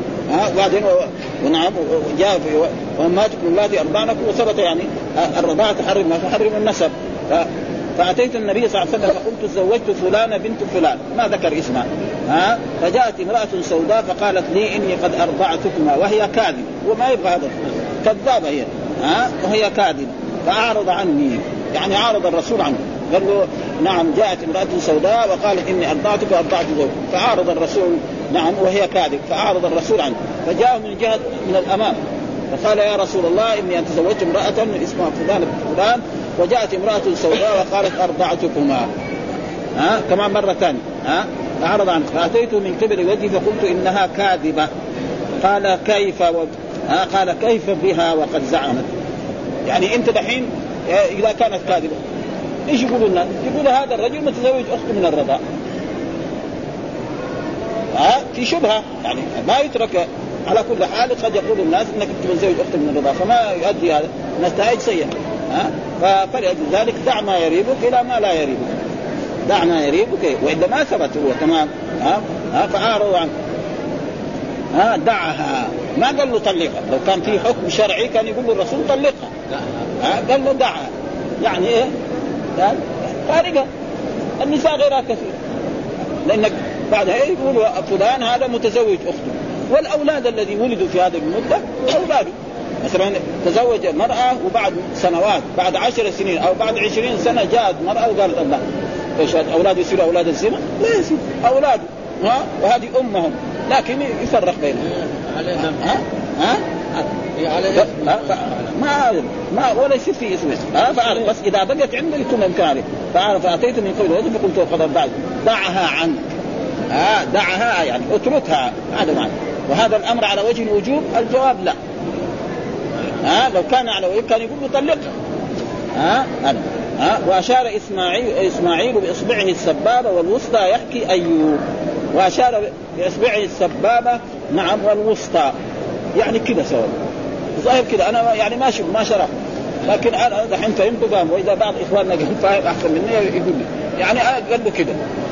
ها وبعدين ونعم جاء في وامهاتكم اللاتي ارضعنكم وثبت يعني الرضاعة تحرم ما تحرم النسب. فأتيت النبي صلى الله عليه وسلم فقلت تزوجت فلانة بنت فلان ما ذكر اسمها. ها؟ فجاءت امرأة سوداء فقالت لي إني قد أرضعتكما وهي كاذب وما يبغى هذا كذابة هي. ها؟ وهي كاذب فأعرض عني. يعني عارض الرسول عنه. قال له نعم جاءت امرأة سوداء وقالت إني أرضعتك وأرضعت زوجك. فاعرض الرسول نعم وهي كاذب فاعرض الرسول عنه. فجاء من جهة من الأمام. فقال يا رسول الله ان تزوجت امرأة اسمها فلان فلان وجاءت امرأة سوداء وقالت أرضعتكما. ها؟ كمان مرة ثانية. ها؟ اعرض عنه. فأتيت من قبل وجهي فقلت إنها كاذبة. قال كيف و... ها؟ قال كيف بها وقد زعمت. يعني أنت دحين إذا كانت كاذبة. إيش يقولوا الناس؟ يقول هذا الرجل متزوج اخته من الرضاع. ها؟ في شبهة. يعني ما يترك على كل حال قد يقول الناس إنك متزوج اخته من الرضاعه فما يؤدي هذا. نتائج سيئة. ها؟ فلأجل ذلك. دع ما يريبك إلى ما لا يريبك. دع ما يريبك. والا ما ثبت هو تمام؟ ها؟ ها؟ فأعرضوا عنه. ها؟ دعها. ما قال له طلقها. لو كان في حكم شرعي كان يقول له الرسول طلقها ها؟ قال له دعها. يعني إيه؟ قال فارقه النساء غيرها كثير. لأنك بعدها يقول فلان هذا متزوج أخته. والأولاد الذي ولدوا في هذه المدة اولاده مثلا تزوج مرأة وبعد سنوات بعد عشر سنين أو بعد عشرين سنة جاءت مرأة وقالت الله إيش أولاد يصيروا أولاد الزنا؟ لا يصير. أولاده ها؟ وهذه أمهم. لكن يفرق بينهم. ها؟ ها؟ ما ما ولا يصير في اسم ها فعارف بس اذا بقت عنده يكون امكانه فعارف فاتيت من قول وجه فقلت قد بعد دعها عنك ها دعها يعني اتركها هذا معنى وهذا الامر على وجه الوجوب الجواب لا ها لو كان على وجه كان يقول له طلقها ها أنا. ها واشار اسماعيل اسماعيل باصبعه السبابه والوسطى يحكي ايوب واشار باصبعه السبابه نعم والوسطى يعني كذا سوى. ظاهر كذا. أنا يعني ما شوف ما شرح. لكن أنا دحين فهمت فهم وإذا بعض إخواننا فاهم احسن مني يقول لي. يعني قال له كذا.